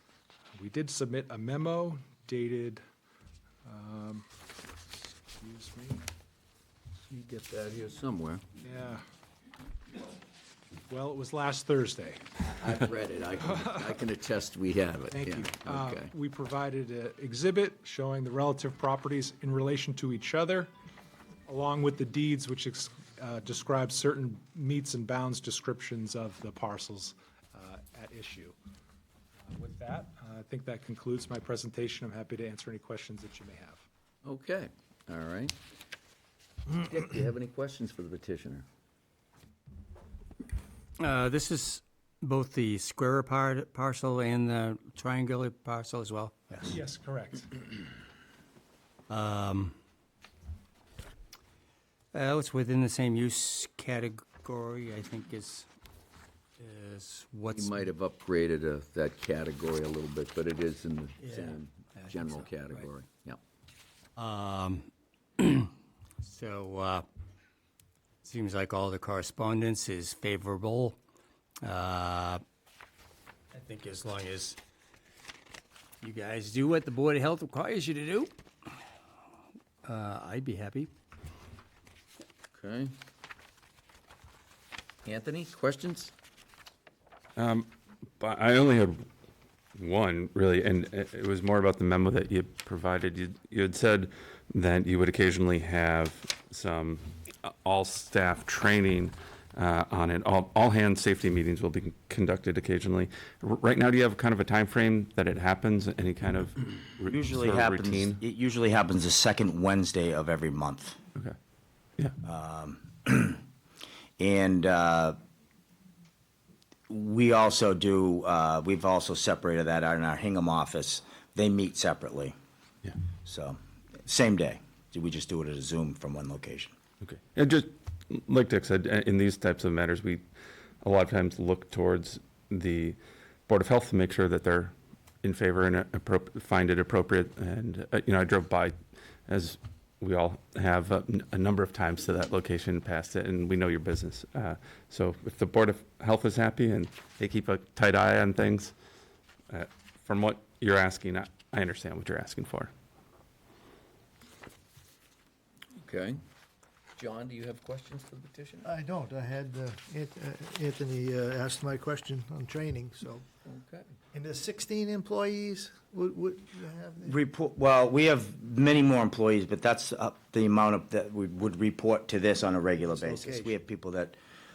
We did submit a memo dated, um, excuse me, You get that here somewhere. yeah. Well, it was last Thursday. I've read it. I can, I can attest we have it. Thank yeah. you. Uh, Okay. We provided an exhibit showing the relative properties in relation to each other, along with the deeds which ex- uh, describe certain meets and bounds descriptions of the parcels uh, at issue. Uh, With that, uh, I think that concludes my presentation. I'm happy to answer any questions that you may have. Okay, all right. Dick, do you have any questions for the petitioner? Uh, This is both the square par- parcel and the triangular parcel as well? Yes, correct. Uh, It's within the same use category, I think, is, is You what's... might have upgraded uh, that category a little bit, but it is in the Yeah, same I think general so, right. category. Yeah. um, So, uh, seems like all the correspondence is favorable. Uh, I think as long as you guys do what the Board of Health requires you to do, uh, I'd be happy. Okay. Anthony, questions? But I only had one really, and it it was more about the memo that you provided. You, you had said that you would occasionally have some uh, all-staff training uh, on it. All, all-hand safety meetings will be conducted occasionally. R- Right now, do you have kind of a time frame that it happens? Any kind of ru- Usually sort of happens. routine? It usually happens the second Wednesday of every month, Okay. Yeah. Uh, and uh, we also do. Uh, we've also separated that out in our Hingham office. They meet separately, yeah. so same day. We just do it at a Zoom from one location. Okay. And just, like Dick said, i- in these types of matters, we a lot of times look towards the Board of Health to make sure that they're in favor and appro- find it appropriate. And, uh, you know, I drove by, as we all have, uh, n- a number of times to that location, past it, and we know your business. Uh, So if the Board of Health is happy and they keep a tight eye on things, uh, from what you're asking, I I understand what you're asking for. Okay. John, do you have questions for the petitioner? I don't. I had uh, Ant- uh, Anthony uh, asked my question on training, so. Okay. And there's 16 employees, would, would you have? there? Report. Well, we have many more employees, but that's uh, the amount of that we would report to this on a regular basis. We location. have people that